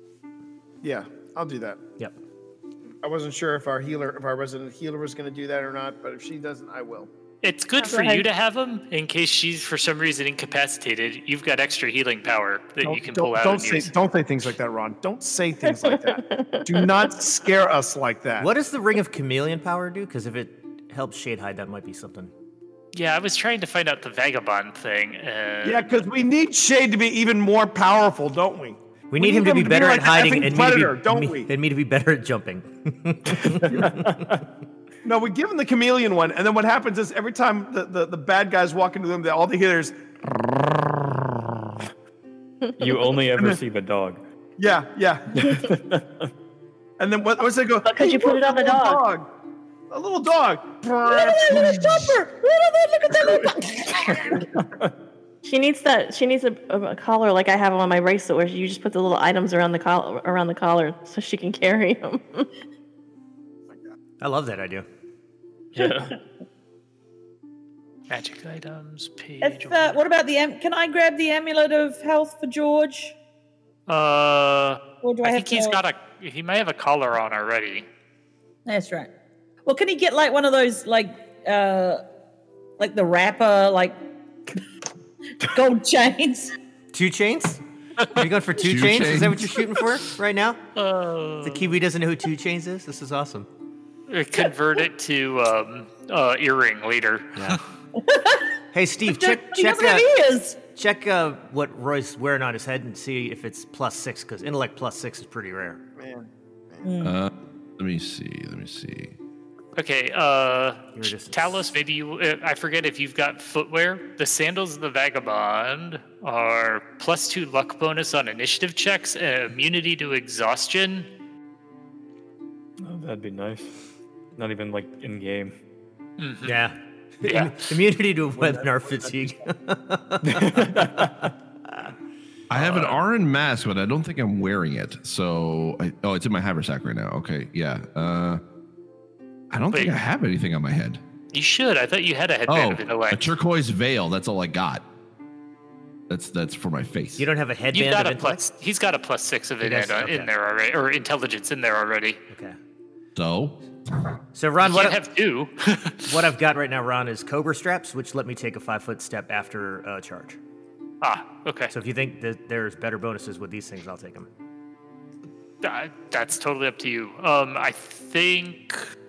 Yeah, I'll do that. Yep. I wasn't sure if our healer, if our resident healer was going to do that or not, but if she doesn't, I will. It's good for you to have them in case she's for some reason incapacitated. You've got extra healing power that you can pull out don't and say, use. Don't say things like that, Ron. Don't say things like that. Do not scare us like that. What does the Ring of Chameleon power do? Because if it helps Shade Hide, that might be something. Yeah, I was trying to find out the vagabond thing. Uh, Yeah, because we need Shade to be even more powerful, don't we? We need him to be better at like the hiding effing and predator, me to be, don't me- we? and me to be better at jumping. No, we give him the chameleon one, and then what happens is every time the, the, the bad guys walk into them, all they hear is You only ever see the dog. yeah, yeah. and then what? What's they go? Because you put it on the dog." A little dog. Look at that little jumper! Look at that! Look at that She needs that. She needs a, a, a collar like I have on my bracelet, where you just put the little items around the collar around the collar, so she can carry them. I love that idea. Yeah. Magic items, page. If, uh, what about the? Am- can I grab the amulet of health for George? Uh, Or do I I, have think he's to- got a. He might have a collar on already. That's right. Well, can he get like one of those like uh like the rapper like gold chains? Two chains? Are you going for two, Two chains? Is that what you're chains. shooting for right now? Uh, the Kiwi doesn't know who two chains is. This is awesome. Uh, Convert it to um, uh, earring later. Hey, Steve, But check he check doesn't have uh, check uh, what Roy's wearing on his head and see if it's plus six because intellect plus six is pretty rare. Uh, let me see. Let me see. Okay, uh, Talos, maybe you. Uh, I forget if you've got footwear. The sandals of the vagabond are plus two luck bonus on initiative checks and immunity to exhaustion. Oh, that'd be nice. Not even like in game. Yeah. Yeah. Immunity to webinar fatigue. I have an Uh, RN mask, but I don't think I'm wearing it. So, I, oh, it's in my haversack right now. Okay, yeah. Uh, I don't think I have anything on my head. You should. I thought you had a headband Oh, of a intellect. turquoise veil. That's all I got. That's that's for my face. You don't have a You got a plus. He's got a plus six of He it does? Okay. in there already, or intelligence in there already. Okay. So, So Ron, You what I, can't have two. what I've got right now, Ron, is cobra straps, which let me take a five foot step after uh, charge. Ah, okay. So if you think that there's better bonuses with these things, I'll take them. Uh, that's totally up to you. Um, I think